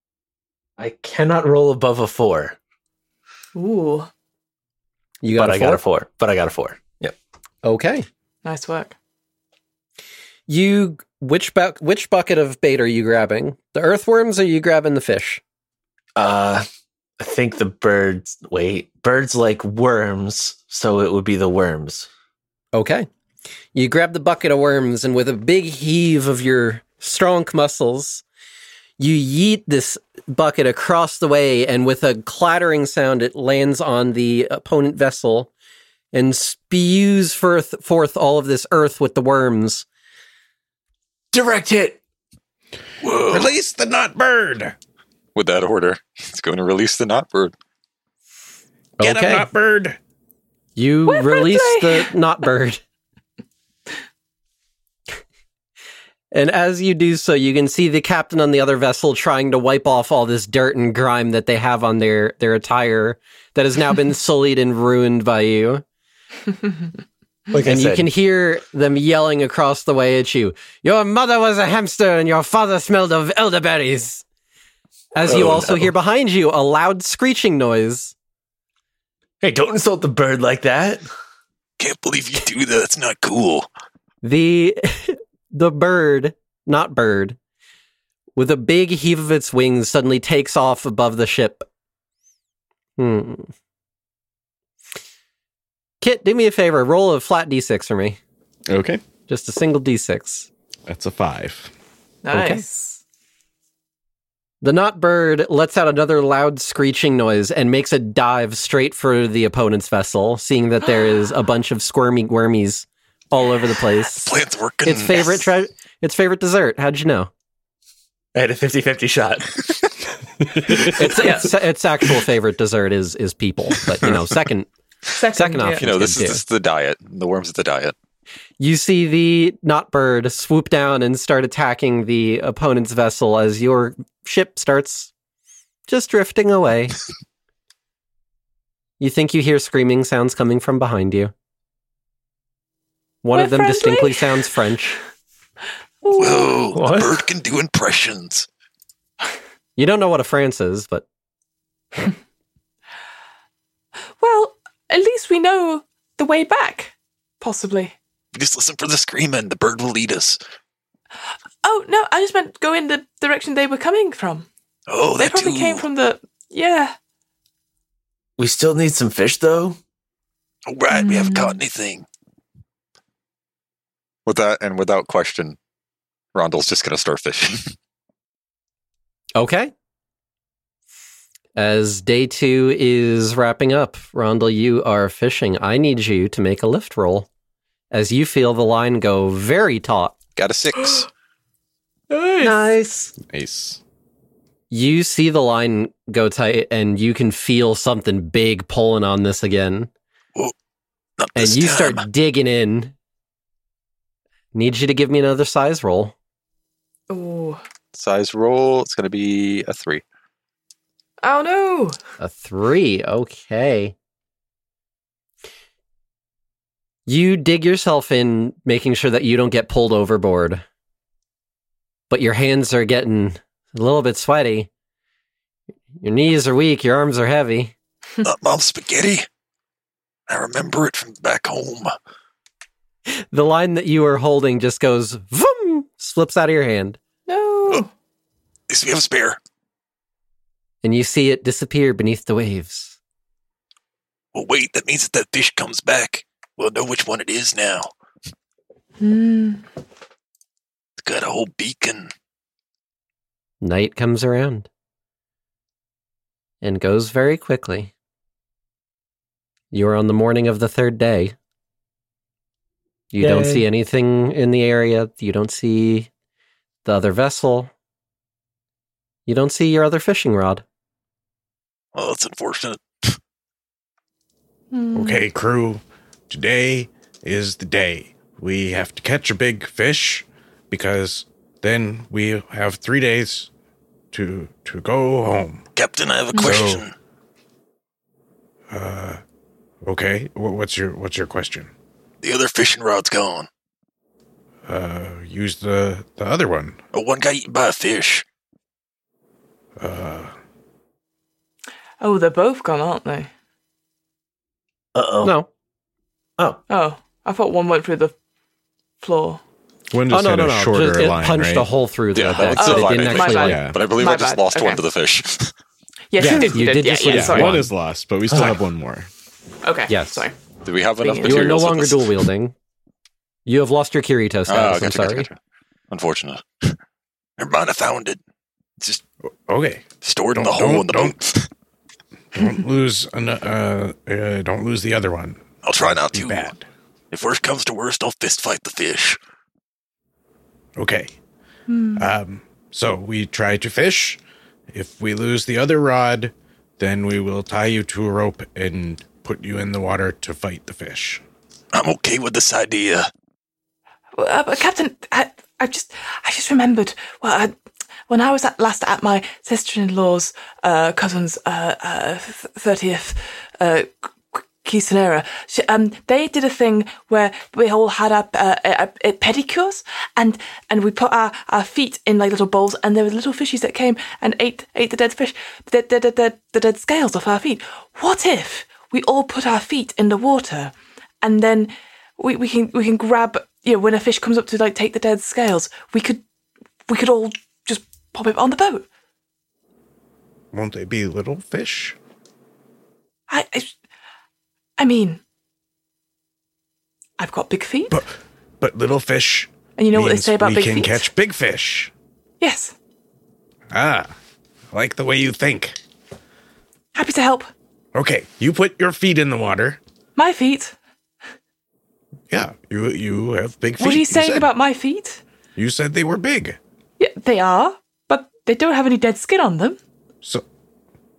I cannot roll above a four, Ooh, You got but a I four. got a four. But I got a four. Yep. okay. nice work. You which bu- which bucket of bait are you grabbing? The earthworms or you grabbing the fish? Uh, I think the birds. Wait, birds like worms, so it would be the worms. Okay. You grab the bucket of worms and with a big heave of your strong muscles, you yeet this bucket across the way and with a clattering sound it lands on the opponent vessel and spews forth, forth all of this earth with the worms. Direct hit. Whoa. Release the knot bird. With that order, he's going to release the knot bird. Get Okay. him, knot bird. You We're release friendly. the knot bird. and as you do so, you can see the captain on the other vessel trying to wipe off all this dirt and grime that they have on their, their attire that has now been sullied and ruined by you. Like and you can hear them yelling across the way at you Your mother was a hamster and your father smelled of elderberries. As you Oh, also no. hear behind you a loud screeching noise. Hey, don't insult the bird like that. Can't believe you do that. That's not cool. The the bird, not bird, with a big heave of its wings suddenly takes off above the ship. Hmm. Kit, do me a favor, roll a flat d6 for me. Okay. Just a single d6. That's a five. Nice. The not bird lets out another loud screeching noise and makes a dive straight for the opponent's vessel, seeing that there is a bunch of squirmy wormies all over the place. Plan's working. Its favorite tre- its favorite dessert. How'd you know? I had a 50 50 shot. It's, it's its actual favorite dessert is is people, but you know, second Second, second option. You know, this is, Yeah. this is the diet. The worm's the diet. You see the not bird swoop down and start attacking the opponent's vessel as your ship starts just drifting away. you think you hear screaming sounds coming from behind you. One of We're them distinctly friendly. sounds French. Ooh. Whoa, What? the bird can do impressions. You don't know what a France is, but Well, at least we know the way back, possibly. We just listen for the screaming. The bird will lead us. Oh no, I just meant go in the direction they were coming from. Oh, they that probably too. came from the yeah. we still need some fish, though. All right, we haven't Mm. caught anything. With that and without question, Rondell's just gonna start fishing. okay. As day two is wrapping up, Rondell, you are fishing. I need you to make a lift roll as you feel the line go very taut. Got a six. Nice. Nice. you see the line go tight and you can feel something big pulling on this again Not and this you time. start digging in need you to give me another size roll Oh. Size roll. It's gonna be a three. Oh no. a three okay you dig yourself in making sure that you don't get pulled overboard but your hands are getting a little bit sweaty your knees are weak your arms are heavy Not mom's spaghetti. I remember it from back home. the line that you were holding just goes vroom, slips out of your hand No. At least Oh. we have a spare. and you see it disappear beneath the waves. Well, wait, that means that that fish comes back. We'll know which one it is now. Hmm. It's got a whole beacon. Night comes around and goes very quickly. You are on the morning of the third day. You don't Yay. see anything in the area. You don't see the other vessel. You don't see your other fishing rod. Well, it's Oh, unfortunate. Okay, crew. Today is the day. We have to catch a big fish because then we have three days to to go home. Captain, I have a question. uh, Okay. Wh- What's your What's your question? The other fishing rod's gone. Uh, use the the other one. Oh, one got eaten by a fish. Uh, Oh, they're both gone, aren't they? Uh oh. No. Oh, Oh, I thought one went through the floor. One Oh just no had no a no! shorter Just- it line, punched right? a hole through the Yeah, that deck, was but the it didn't vibe, actually my like yeah. But I believe My I just bad. lost Okay. one to the fish. Yes, Yeah, you did. you You did did. just yeah, yeah, leave Yeah, sorry. one is lost, but we still have one more. Okay. Yes. Sorry. Do we have enough You are no You are no materials? for longer this? dual wielding. You have lost your Kirito status. Oh, I'm gotcha, sorry. gotcha, gotcha. Unfortunate. Never mind, I found it. It's just Okay. stored in the Don't- hole in the don't- boat. Don't lose an, uh, uh, don't lose the other one. I'll try not Too to. bad. If worst comes to worst, I'll fist fight the fish. Okay. Um, so we try to fish. If we lose the other rod, then we will tie you to a rope and put you in the water to fight the fish. I'm okay with this idea. Well, Uh, but Captain, I, I just, I just remembered. Well, I, when I was at, last at my sister-in-law's uh, cousin's thirtieth uh, uh, qu- quinceanera, she, um, they did a thing where we all had up uh, uh, uh, pedicures, and and we put our, our feet in like little bowls, and there were little fishies that came and ate ate the dead fish, the dead, the dead, the dead scales off our feet. What if we all put our feet in the water? and then we, we can we can grab you know when a fish comes up to like take the dead scales we could we could all just pop it on the boat Won't they be little fish? I, I, I mean, I've got big feet, But but little fish. and you know what they means say about we big can feet. catch big fish. yes, Ah, I like the way you think. happy to help. Okay, you put your feet in the water. My feet. Yeah, you you have big feet. what are you saying said- about my feet? You said they were big. Yeah, they are, but they don't have any dead skin on them. So